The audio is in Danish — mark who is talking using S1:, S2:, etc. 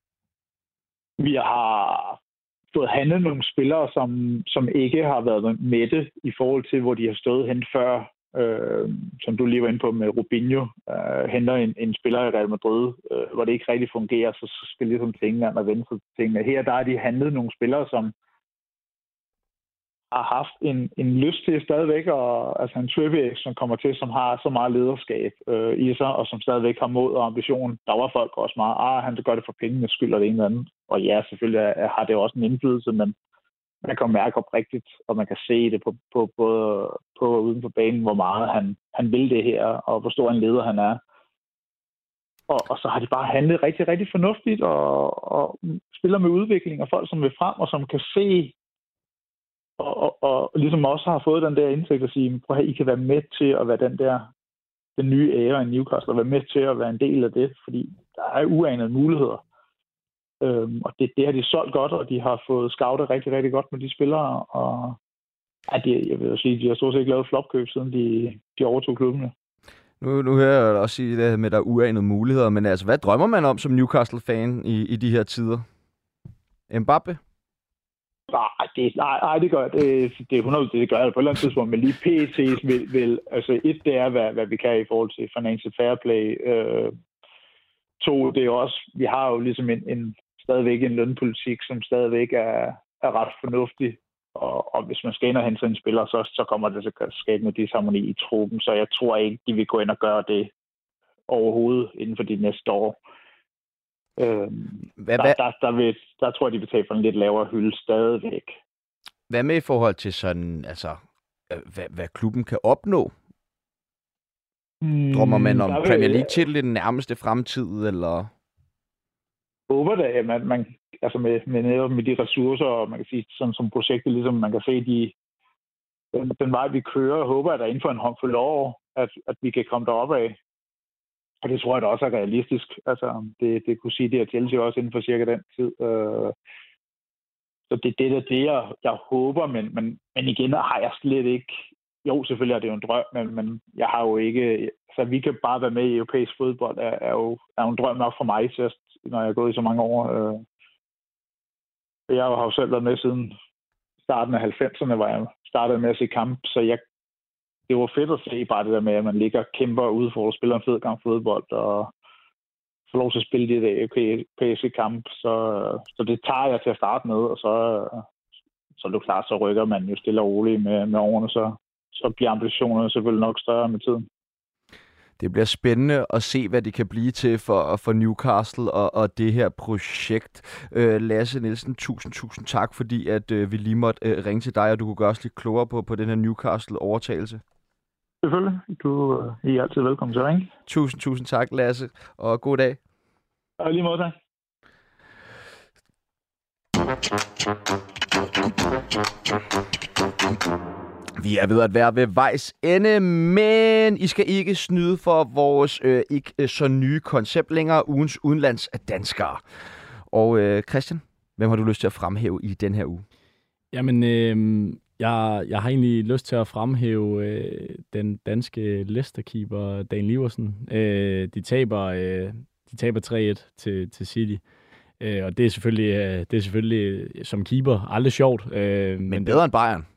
S1: Vi har fået handlet nogle spillere, som, som ikke har været mætte i forhold til, hvor de har stået hen før. Øh, som du lige var inde på med Rubinho, øh, henter en, en spiller i Real Madrid, øh, hvor det ikke rigtig fungerer, så skal ligesom tingene England og vende sig til tingene. Her der har de handlet nogle spillere, som, har haft en, en lyst til stadigvæk, og, altså en Trivia, som kommer til, som har så meget lederskab øh, i sig, og som stadigvæk har mod og ambition. Der var folk også meget, ah, han gør det for pengenes skyld, og det ene eller andet. Og ja, selvfølgelig har det også en indflydelse, men man kan mærke op rigtigt, og man kan se det på, på både på og uden for banen, hvor meget han, han vil det her, og hvor stor en leder han er. Og, og så har de bare handlet rigtig, rigtig fornuftigt, og, og spiller med udvikling, og folk, som vil frem, og som kan se og, og, og ligesom også har fået den der indsigt at sige, prøv at I kan være med til at være den der den nye ære i Newcastle, og være med til at være en del af det, fordi der er uanede muligheder. Øhm, og det, det har de solgt godt, og de har fået scoutet rigtig, rigtig godt med de spillere, og ja, de, jeg vil sige, de har stort set ikke lavet flopkøb, siden de, de overtog klubbene.
S2: Nu, nu hører jeg også sige det med, at der er uanede muligheder, men altså, hvad drømmer man om som Newcastle-fan i, i de her tider? Mbappe?
S1: Nej, det, nej, nej, det gør det, det, er 100, det gør jeg på et eller andet tidspunkt, men lige PT vil, vil altså et, det er, hvad, hvad vi kan i forhold til financial fair play. Øh, to, det er også, vi har jo ligesom en, en stadigvæk en lønpolitik, som stadigvæk er, er ret fornuftig. Og, og hvis man skal ind og hente en spiller, så, så kommer det til at skabe noget disharmoni i truppen. Så jeg tror ikke, de vil gå ind og gøre det overhovedet inden for de næste år. Øhm, hvad, der, hvad? Der, der, vil, der tror jeg, de vil tage for en lidt lavere hylde stadigvæk.
S2: Hvad med i forhold til sådan, altså, hvad, hvad klubben kan opnå? Hmm, Drømmer man om Premier League-titel i den nærmeste fremtid, eller?
S1: håber da, at man, man altså med, med, med de ressourcer, og man kan sige, sådan som projektet, ligesom man kan se, de, den, den vej, vi kører, håber jeg da inden for en håndfuld år, at, at vi kan komme derop af. Og det tror jeg da også er realistisk. Altså, det, det kunne sige det at Chelsea også inden for cirka den tid. Øh, så det, det der det, jeg, jeg håber, men, men, men igen har jeg slet ikke... Jo, selvfølgelig er det jo en drøm, men, men jeg har jo ikke... Så vi kan bare være med i europæisk fodbold, er, er, jo, er jo en drøm nok for mig, just, når jeg er gået i så mange år. Øh, jeg har jo selv været med siden starten af 90'erne, hvor jeg startede med at se kamp, så jeg det var fedt at se bare det der med, at man ligger og kæmper ud for at spille en fed kamp fodbold, og får lov til at spille de der europæiske kamp. Så, så det tager jeg til at starte med, og så, så er det klart, så rykker man jo stille og roligt med, med årene, så, så bliver ambitionerne selvfølgelig nok større med tiden
S2: det bliver spændende at se, hvad det kan blive til for, for Newcastle og, og det her projekt. Øh, Lasse Nielsen, tusind, tusind tak, fordi at øh, vi lige måtte øh, ringe til dig, og du kunne gøre os lidt klogere på, på den her Newcastle-overtagelse.
S1: Selvfølgelig. Du øh, er altid velkommen til at ringe.
S2: Tusind, tusind tak, Lasse, og god dag.
S1: Og lige måde, tak.
S2: Vi er ved at være ved vejs ende, men I skal ikke snyde for vores øh, ikke øh, så nye koncept længere, ugens udenlands danskere. Og øh, Christian, hvem har du lyst til at fremhæve i den her uge?
S3: Jamen, øh, jeg, jeg har egentlig lyst til at fremhæve øh, den danske Leicester-keeper, Dan Liversen. Øh, de taber, øh, de taber 3-1 til, til City. Øh, og det er, selvfølgelig, øh, det er selvfølgelig som keeper aldrig sjovt.
S2: Øh, men, men bedre end Bayern.